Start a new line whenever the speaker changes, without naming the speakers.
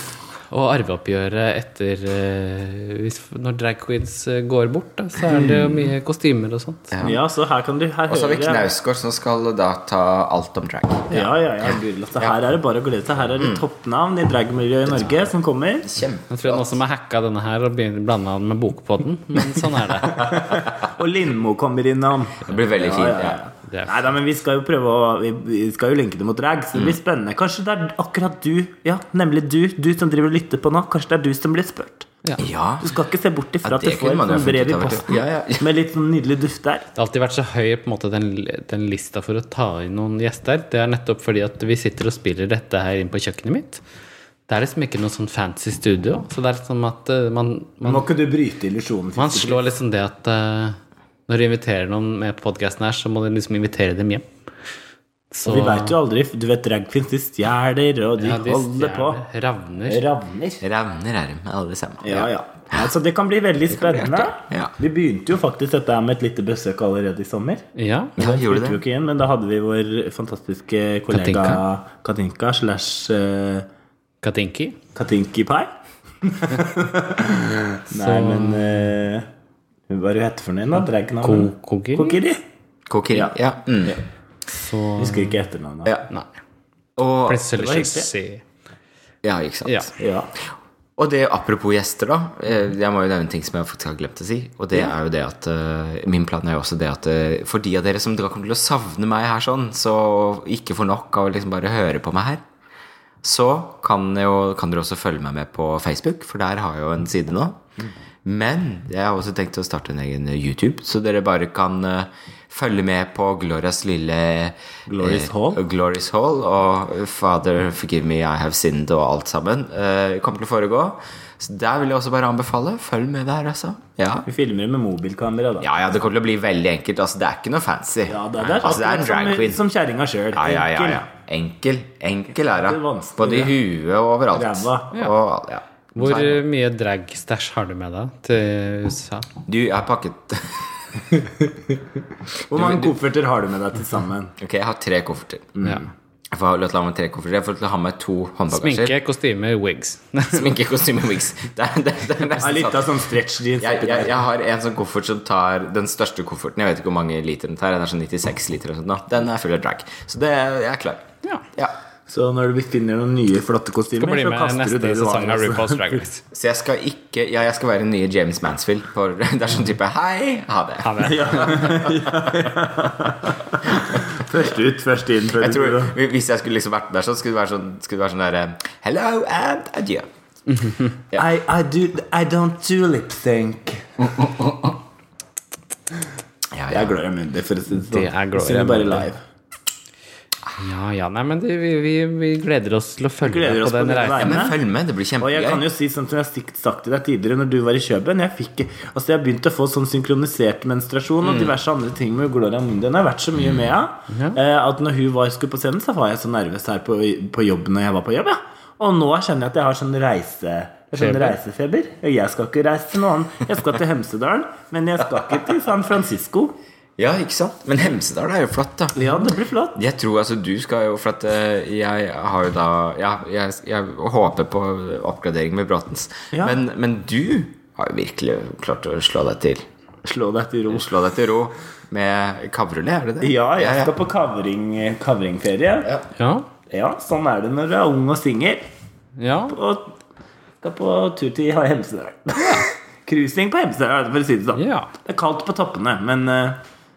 og arveoppgjøret etter eh, hvis, Når drag queens eh, går bort, da, så er det jo mye kostymer og sånt.
Ja, så her kan du her
Og så har vi
hører jeg-
Knausgård, som skal da ta alt om drag.
Ja, ja, ja, Mm. gud, altså, her er det bare å glede seg. Her er det toppnavn i dragmiljøet i Norge som kommer.
Kjempe.
Jeg tror det er noen som har hacka denne her og begynner å blande den med bokpodden, men sånn er det.
Og Lindmo kommer innom.
Det blir veldig fint. Ja,
Det er-
Nei da, men vi skal jo prøve å Vi, vi skal jo lenke det mot drag, så det
Mm.
blir spennende. Kanskje det er akkurat du, ja, nemlig du, du som driver og lytter på nå, kanskje det er du som blir spurt.
ja.
Du skal ikke se bort ifra
Ja,
at du
det
får
kunne man
et
jo
sånt brev i
funnet ut av, vet du.
posten
Ja, ja, ja.
med litt sånn nydelig duft der.
Det har alltid vært så høy på en måte, den, den lista for å ta inn noen gjester. Det er nettopp fordi at vi sitter og spiller dette her inne på kjøkkenet mitt. Det er liksom ikke noe sånn fancy studio. Så det er liksom at eh, man, man,
Må ikke du bryte illusjonen?
man slår liksom det at eh, når du inviterer noen med på podkasten her, så må du liksom invitere dem hjem. Så
Vi veit jo aldri. Du vet drag queens, de stjeler, og de,
ja, de
holder på.
stjerner Ravner.
Ravner.
Ravner er det med alle sammen.
Ja, ja. Altså, det kan bli veldig spennende.
artig, ja.
Vi begynte jo faktisk dette her med et lite besøk allerede i sommer.
Ja.
Ja, gjorde
Fikk jo
det.
ikke inn, men da hadde vi vår fantastiske kollega Katinka slash eh,
Katinki.
Katinki Pai. Nei, men eh, Hva er det hun heter for noe? igjen da? Dragnavn?
Ko- Kokiri?
Kokiri?
Kokeri.
Ja.
Ja. Mm.
Så
Husker ikke etternavnet.
Ja.
Nei.
Og,
Plutselig
var hyggelig.
Jussi.
ja, ikke sant.
Ja.
Ja.
Og det apropos gjester, da. eh, Jeg må jo nevne ting som jeg faktisk har glemt å si. Og det er jo det at eh, Min plan er jo også det at eh, for de av dere som dere kommer til å savne meg her sånn, så ikke får nok av å liksom bare høre på meg her, så kan, jo, kan dere også følge meg med på Facebook, for der har jeg jo en side nå. Men jeg har også tenkt å starte en egen YouTube, så dere bare kan eh, følge med på Glorias lille
Glorious
eh,
Hall.
Glorious Hall og Father forgive me, I have sinned og alt sammen eh, kommer til å foregå. Så der vil jeg også bare anbefale. Følg med der, altså. Ja.
Vi filmer med mobilkamera, da.
ja, ja, det kommer til å bli veldig enkelt. Altså, det er ikke noe fancy.
Ja, det, det er,
altså, det er en
akkurat
drag queen.
Som, som kjerringa sjøl.
Ja, ja, ja, ja. Enkel. Enkel er
Det er
det.
vanskelig,
Både i
det.
huet og overalt.
Ræva.
Og, ja.
Sånn
Hvor eh, mye dragstæsj har du med deg til USA?
Du, jeg har pakket
Hvor mange kofferter har du med deg til sammen?
Ok, Jeg har tre kofferter.
Mm.
Ja.
Jeg får ha lov til å ha med tre kofferter Jeg får lov til å ha med to håndbagasjer.
Sminke, kostymer, wigs.
Sminke, kostyme, wigs. Det er, det, det er
Ja,
nesten
litt
sånn.
av sånn stretch jeans.
Jeg,
oppi
jeg,
der.
jeg har en sånn koffert som tar den største kofferten. Jeg vet ikke hvor mange liter den tar. Den er sånn 96 liter eller sånt. nå. Den er full av drag. Så det, jeg er klar.
Ja.
Ja.
Så når du finner noen nye flotte
Skal
kostymer,
bli
så
med
kaster du
neste
det du har.
sesong av
altså.
RuPaul's Drag Race.
Så jeg skal ikke Ja, jeg skal være den nye James Mansfield. For det er sånn type Hei, ha det.
Ha det.
Først ut, først inn. Før
Jeg
du
tror,
går.
hvis jeg skulle liksom vært der sånn, skulle det være sånn, skulle det være sånn der eh, Hello and adieu.
I, I, do, I don't do lip sync.
Ja,
Det er Gloria Mundi, for å si det sånn.
Det er Gloria
Synger bare
Mundi.
live.
Ja, ja, nei, men det, vi, vi, vi gleder oss til å følge
Gleder
med
oss på
på den
denne
reisen.
veien.
Men følg med, det blir
Og jeg kan
kjempegøy.
jo si sånn som jeg har sagt til deg tidligere Når du var i Kjøben Jeg fikk Altså jeg begynte å få sånn synkronisert menstruasjon Og diverse andre ting med Gloria Mundi Den har vært så mye med Mm. ja. eh, At når hun var, skulle på scenen Så var jeg så nervøs her på, på jobb Når jeg var på jobb ja. Og nå kjenner jeg at jeg har sånn reise Sånn
Feber.
reisefeber Jeg skal ikke reise til noen Jeg skal til Hemsedalen Men jeg skal ikke til San Francisco
Ja, ikke sant? Men Hemsedal er jo flott, da.
Ja, det blir flott
Jeg tror altså du skal jo For at eh, jeg har jo da Ja, jeg, jeg håper på oppgradering med Bråtens.
Ja.
Men, men du har jo virkelig klart å slå deg til.
Slå deg til ro
Slå deg til ro med kavrullet, er det det?
Ja, jeg skal på kavring, kavringferie
Ja,
Ja, sånn er det når du er ung og singer
ja.
og skal på tur til Hemsedal. Cruising på Hemsedal, for å si det sånn.
Ja.
Det er kaldt på toppene, men uh,